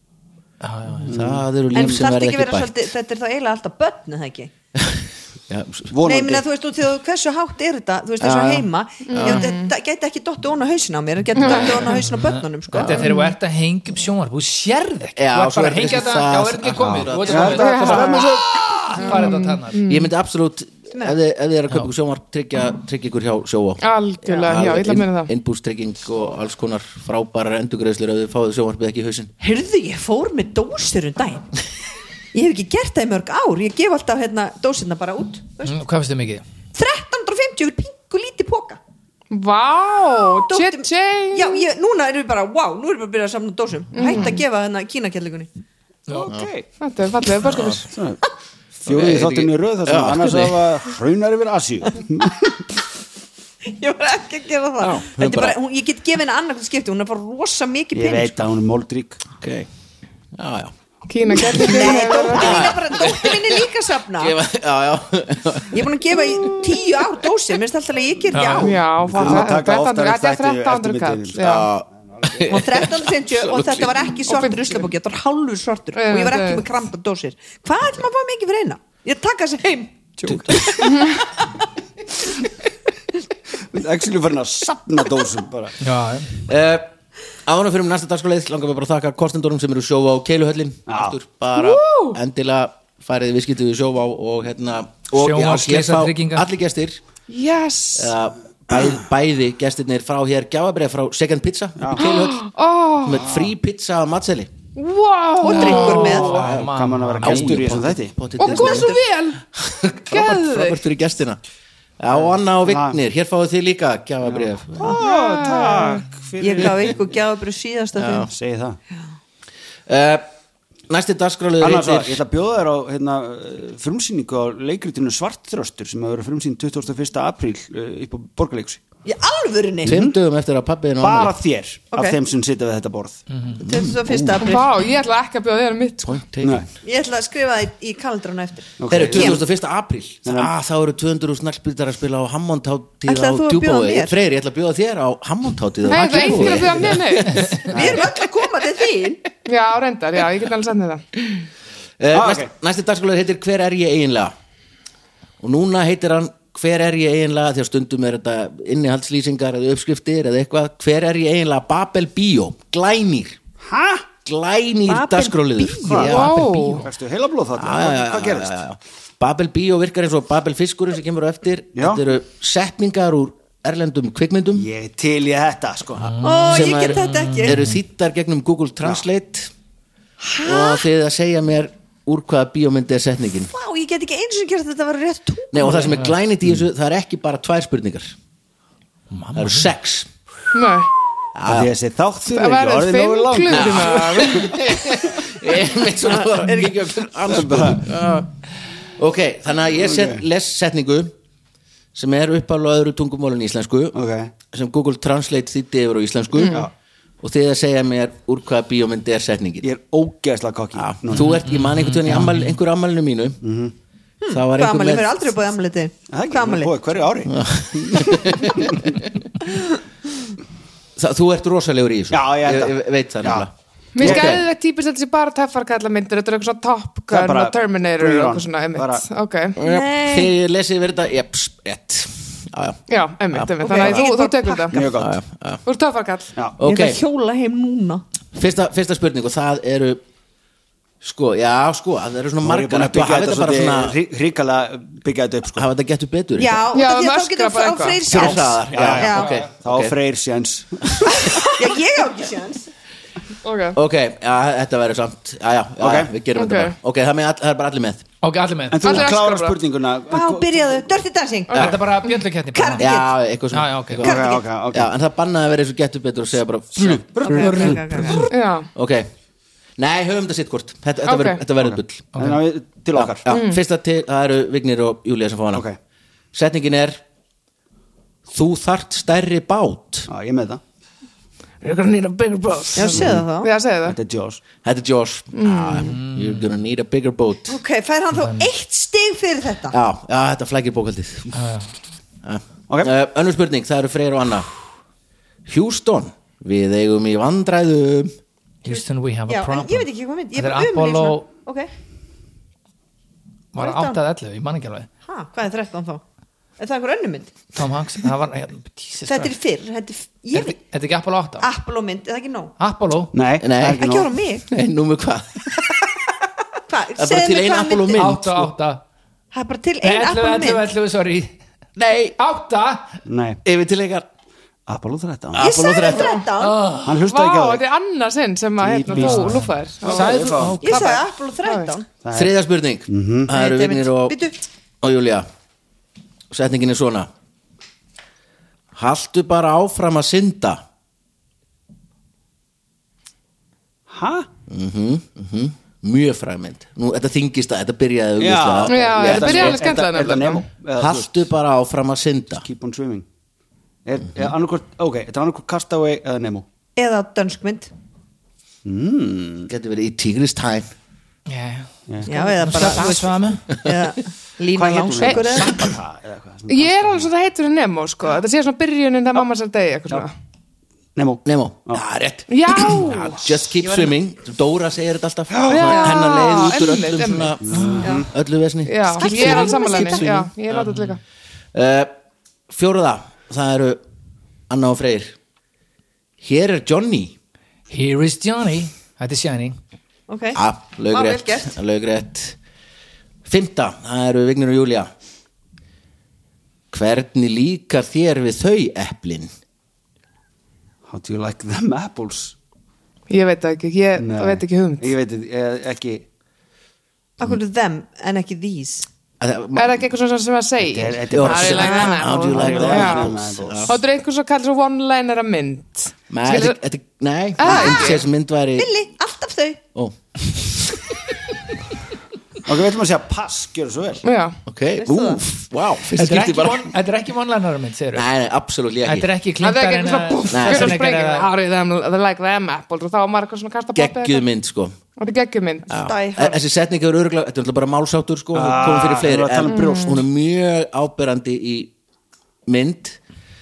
Það eru En líf sem þarf verði ekki ekki vera bætt svolítið, þetta er þá eiginlega alltaf börn eða ekki Já, Nei, minna, vonandi þú veist, og þegar, hversu hátt er þetta þú veist, þessu Já, já. heima ég, þetta gæti ekki dottið ón á hausin á mér en gæti dottið ón á hausin á börnunum sko. Þetta er þegar þú ert að hengja upp sjónvarp Þú sérð ekki, Já, þú ert svo bara er að hengja kannski þetta Já, það- er ekki Já, komið, þú ert Já, komið þetta- þetta er með svo- Farið þetta tannar Mm. Mm. Ég myndi absolutt, ef þið, ef þið er að kaupa ykkur sjónvarp tryggja, tryggja ykkur hjá sjóa algjörlega, já, ég ætla að minna það Innbústrygging og alls konar frábærar endugreðslur ef þið fáið sjónvarpið ekki í hausinn Heyrðu, ég fór með dósir um daginn Ég hef ekki gert það í mörg ár Ég gef alltaf hérna, dósirna bara út þú veist. Mm, Hvað finnst þið mikið? 1350 fyrir pingu lítið póka Vá, Dóttir- tjé-tjé Já, ég, núna erum við bara, wow, nú erum við að byrja að samna dósum Hætt að gefa hérna kínakjallegunni Þetta er fallið, börskapis fjóriði Ok, þáttunni í röð þar sem Já, annars hafa hraunar yfir Asíu Ég var ekki að gera Já, það Þetta er hún bara, bara- hún, Ég get gefið henni annað skipti, hún er bara rosa mikið ég pening veit að hún er moldrík okay. Já, já Kína gerði Nei, dóttir mín er bara, dóttir mín er líka að safna Gefa, Já, já Ég er búin að gefa í tíu ár dósir Mér finnst alltaf að ég ger ekki á Já, þurfum að taka oftar upp þetta er þætti 1300 eftirmiðdeginum, kall já. og 1350 og þetta var ekki Og svartur fimmtíu. ruslabóki, þetta var hálfur svartur Já, og ég var þetta ekki er- með kramda dósir hvað ætlum maður að fá mikið fyrir eina? ég taka þessi heim actually farin að sapna dósum bara Já, uh, Ánum fyrir um næsta dagskoleið langar við bara að þakka kostendunum sem eru sjófa á keiluhöllin Aftur bara endilega færið viðskiptið við sjófa og hérna og ég- Sjónvarpsleysa ég fá tryggingar. allir gestir Yes uh, bæð, bæði gestirnir frá hér gjáfabrið frá Second Pizza upp í keiluhöll oh, með frí Ah. pizza að matseli Wow og drikkur með kannan að vera gæstur í þessum þætti Og kom svo vel Frábært Geðveikt. frábært fyrir gestina Já, og Anna og Vignir, hér fáið þið líka gjafabrif Ah, takk ég gaf ykkur gjáðabrið síðasta þeim segi það uh, Næsti dagskráliður annars að ég ætla að bjóða þér á hérna, eh, frumsýningu á leikritinu Svartþröstur sem hefur verið frumsýning 21. apríl eh, upp á borgarleikusi í alvörinni Tveim dögum eftir að pappiðin og bara þér Ok. af þeim sem sitja við þetta borð 21. april Vá, ég ætla ekki að bjóða þér um mitt sko. Anna Nei. ég ætla að skrifa það í kalendrana eftir Þeir eru Ok. 21. apríl ah, Þá eru 200 snarkbyldar að spila á Hammondháttíð á Ætlar þú að bjóða Djúbói mér? Freyr, ég ætla að bjóða þér á Hammondháttíð Nei, það er einhver að bjóða mér neitt við erum öll að koma til þín Já, reyndar, já, ég get alveg sagt þetta Eh, Ah, næst, ok. Næsti dagskólar heitir Hver er ég eiginlega? Og núna heitir hann Hver er ég eiginlega? Því að stundum er þetta innihaldslýsingar eða uppskriftir eða eitthvað Hver er ég eiginlega? Babel Bíó, glænýr hæ? Glænýr Babel dagskráliður Bíó? Vá. Verstu heila blóð þarna? Hvað- Hvað gerist? Babel Bíó virkar eins og Babel Fiskurinn sem kemur á eftir Já. Þetta eru setningar úr erlendum kvikmyndum Ég til ég þetta sko Ah. ó, ég sem get er- þetta ekki eru þýttar gegnum Google Translate og þið að segja mér úr hvaða bíómyndi er setningin Vá, ég get ekki eins og gert að þetta var rétt tún Nei, og það sem er glænit Mm. í þessu, það er ekki bara tvær spurningar Það eru sex Nei, Af Því að þessi þáttur það er ekki verður orðið fimm nógu langt klukkutíma. Einmitt Ah, svona bara kíkja á hvern annan spurning. Ok, þannig að ég set, les setningu sem er uppálega öðru tungumálun íslensku Ok. Mm. sem Google Translate þýtti yfir á íslensku og þið að segja mér úr hvaða bíómyndi er setningin Ég er ógeðslega kokki Já, Núna. Þú ert, ég man einhvern tíðan í ammal, einhver ammalinu mínu Mhm. Það var hvað einhver amali, mér er aldrei búið amali til Það er ekki, hvað amali, búið Hverju ári? það, Þú ert rosalegur í þessu Já, ég held að- ég, ég veit það Já. nefnilega Ok. Mér okay. skæði þetta típist þetta sé bara teffarkalla myndir Þetta er eitthvað svona Top Það er Gun bara og Terminator og bring it on. eitthvað svona Bara- einmitt Ok, Nei. Þegar ég lesi verið þetta Jeps, ett Já, já, já, einmitt, einmitt Þannig að Ok. þú- þú tekur þetta Mjög gott já, já. Þú ert teffarkall Já. ég Ok, ætla að hjóla heim núna fyrsta, fyrsta spurning og það eru Sko, já, sko, það eru svona Nú er ég margar búin ættu að að byggja hafa þetta þetta bara svona svolítið Ríkala byggja þetta upp sko Hafa þetta getur betur já, um eitthvað. og Já, það því að þá möskra getur bara frá eitthvað. freyr Fyrir sjálf hraðar, já, já, Já, já. ok Þá ok. freyr séns já, ég á ekki séns Ok, Ok, já, þetta verður samt Já, já, já, Ok. já, við gerum þetta Ok. bara Ok, það með all- það er bara allir með ok, allir með En þú Allir Allir klára afskapar. spurninguna Vá, byrjaðu, Dirty Dancing Þetta er bara bjöllukettni Karl- Já, eitthvað svona Já, já, ok. Eitthvað- Ok, ok, ok já, En það bannaði að vera eins og getur betur og segja bara flug. já, Ok Nei, höfum þetta sitt hvort Þetta, þetta Ok. verður- þetta verður bull En á við- Til okkar já, Fyrsta til, það eru Vignir og Júlía sem fá hana Ok. Setningin er Þú þart stærri bát Já, ég er með það You're gonna need a bigger boss Já, séð það þá já, segðu það Þetta er Jaws Þetta er Josh mm. You're gonna need a bigger boat Ok, fær hann þá eitt stig fyrir þetta Já, já þetta flækir bókaldið Ok. okay. Eh, Önnur spurning, það eru Freyr og Anna Houston, við eigum í vandræðum Houston, we have Já, a en ég problem veit ekki hvað mynd ég Þetta er bara umlýs Apollo svona. Ok, var 8 að 11, ég man ekki alveg ha, hvað er 13 þá? Er það einhver önnur mynd? Tom Hanks, það var Jesus Þetta er Christ. fyrr, þetta er, Er ég veit, þetta ekki Apollo 8 Apollo mynd, er það ekki nóg? Apollo, Nei, það er Ekki nóg. ára mig, Nei, nú með hvað? hvað, Það er bara segðu til mér ein hvað Apollo myndin- mynd. 8 og 8 Það er bara til Nei, ein 11, Apollo 11, mynd 11, sorry Nei, 8 Nei, yfir til ykkar Apollo 13 Ég Apollo sagði 13. 13 Hann hlustaði ekki á Ah. Vá, þig þetta er annað sinn sem að hérna, þú lúfaðir Sæðu þú Ó, Ég sagði kappa. Apollo 13 Þriðja spurning, það eru Vignir og, Býtu, og Júlía Setningin er svona Haltu bara áfram að synda Hæ? Mhm, Mjög frægmynd Nú, þetta þingist að þetta byrjaði augljóslega. Já, Ég ætla þetta að byrjaði segja- alveg skemmtilega Er það nefnilega. nefn? Haltu bara áfram að synda Keep on swimming Er, er annarkvort, ok, þetta er annarkvort Castaway eða Nemo eða dönskmynd Gæti verið í Tigris Time Já, Já, eða bara þú veist, Svamu eða Lína Hvað hét hún? Langsokkur eða Sambata eða eitthvað svona. Ég er alveg svo það heitur en Nemo sko Þetta sé svona byrjunin þegar mamma sér degi eitthvað svona. Nemo Nemo, já, rétt Já, Just keep swimming, Dóra segir þetta alltaf Já, hennar leið út úr einmitt, öllum svona, einmitt. mm, öllu vesni já, ég er um alveg samanlegin Já, uh, ég er alveg líka Fjóruða, Eh, það eru Anna og Freyr Hér er Johnny Here is Johnny Þetta er Shining Ok, ah, Vá, vel Laugrétt gert. Laugrétt Fymta, það eru Vignir og Júlía Hvernig líkar þér við þau eplin? How do you like them apples? Ég veit það ekki, ég Nei. veit ekki hugmynd Ég veit þið, eh, ekki akkur er them en ekki these Er það ekki eitthvað svona sem að segja? Þetta er- þetta er Jó, bara- How do you like them How do you like them apples? Já. Það er einhver svo kallar svo one-liner að mynd Nei, Skilur- þetta- þetta- Nei, Ah, ég sé sem mynd væri Billy, alltaf þau Ó, Ok, við ætlum að segja pass, gjör svo vel Já, ok, úf, vá Fyrst Þetta er skipti ekki bara von- þetta er ekki vonlænar mynd, segir Nei, nei, absolutt Þetta ekki er ekki það er ekki klintar eitthvað svona búf Nei, Hver þetta er er sprengið? How do you them- they like them apples og þá er maður eitthvað svona að kasta poppi Geggjuð mynd, sko Þetta er geggjumynd Já. Die En Hard. Þessi setning er öruglega, þetta er náttúrulega bara málsáttur sko, ah, Ah, komum fyrir við fleiri erum að tala um en hún er mjög áberandi í mynd